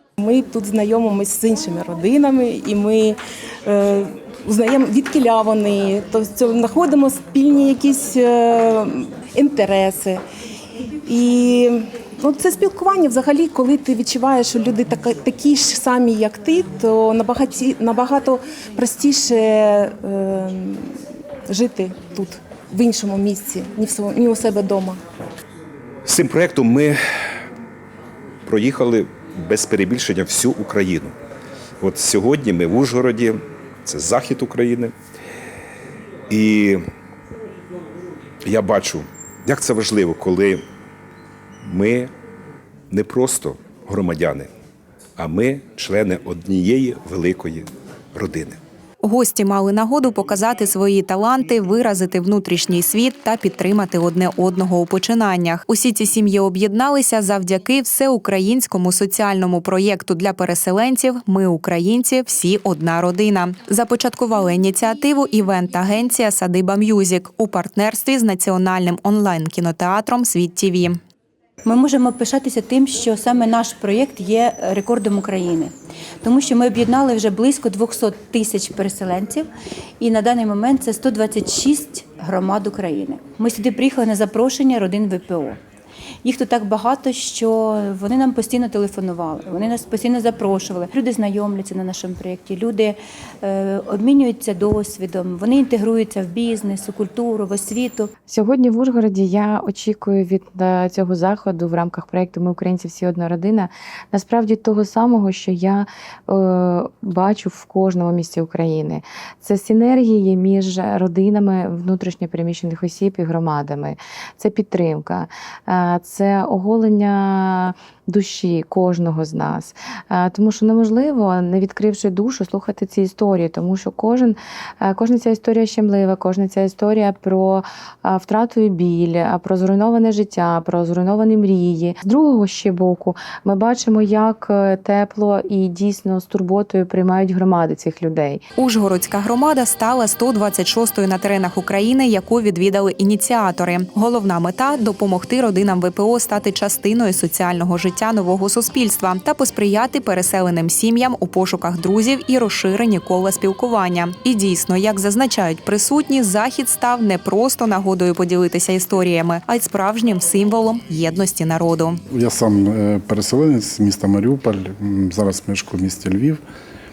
Ми тут знайомимося з іншими родинами, і ми е, узнаємо відкіля вони, тобто знаходимо спільні якісь е, інтереси. І ну, це спілкування взагалі, коли ти відчуваєш, що люди така, такі ж самі, як ти, то набагато, набагато простіше е, жити тут, в іншому місці, ні в сво- ні у себе вдома. З цим проєктом ми проїхали без перебільшення всю Україну. От сьогодні ми в Ужгороді, це захід України. І я бачу, як це важливо, коли ми не просто громадяни, а ми члени однієї великої родини. Гості мали нагоду показати свої таланти, виразити внутрішній світ та підтримати одне одного у починаннях. Усі ці сім'ї об'єдналися завдяки всеукраїнському соціальному проєкту для переселенців Ми українці, всі одна родина. Започаткувала ініціативу івент-агенція Садиба М'юзік у партнерстві з національним онлайн кінотеатром Світ ТІВІ. Ми можемо пишатися тим, що саме наш проєкт є рекордом України, тому що ми об'єднали вже близько 200 тисяч переселенців, і на даний момент це 126 громад України. Ми сюди приїхали на запрошення родин ВПО. Їх тут так багато, що вони нам постійно телефонували, вони нас постійно запрошували. Люди знайомляться на нашому проєкті, люди е, обмінюються досвідом, вони інтегруються в бізнес, у культуру, в освіту. Сьогодні в Ужгороді я очікую від е, цього заходу в рамках проєкту Ми українці всі одна родина. Насправді того самого, що я е, бачу в кожному місті України. Це синергії між родинами внутрішньопереміщених осіб і громадами. Це підтримка, це оголення душі кожного з нас. Е, Тому що неможливо, не відкривши душу, слухати ці історії, тому що кожен, е, кожна ця історія щемлива, кожна ця історія про втрату і біль, про зруйноване життя, про зруйновані мрії. З другого ще боку, ми бачимо, як е, тепло і дійсно з турботою приймають громади цих людей. Ужгородська громада стала 126-ю на теренах України, яку відвідали ініціатори. Головна мета допомогти родинам ВПО стати частиною соціального життя нового суспільства та посприяти переселеним сім'ям у пошуках друзів і розширенні кола спілкування. І дійсно, як зазначають присутні, захід став не просто нагодою поділитися історіями, а й справжнім символом єдності народу. Я сам е, переселенець з міста Маріуполь, зараз мешкаю в місті Львів.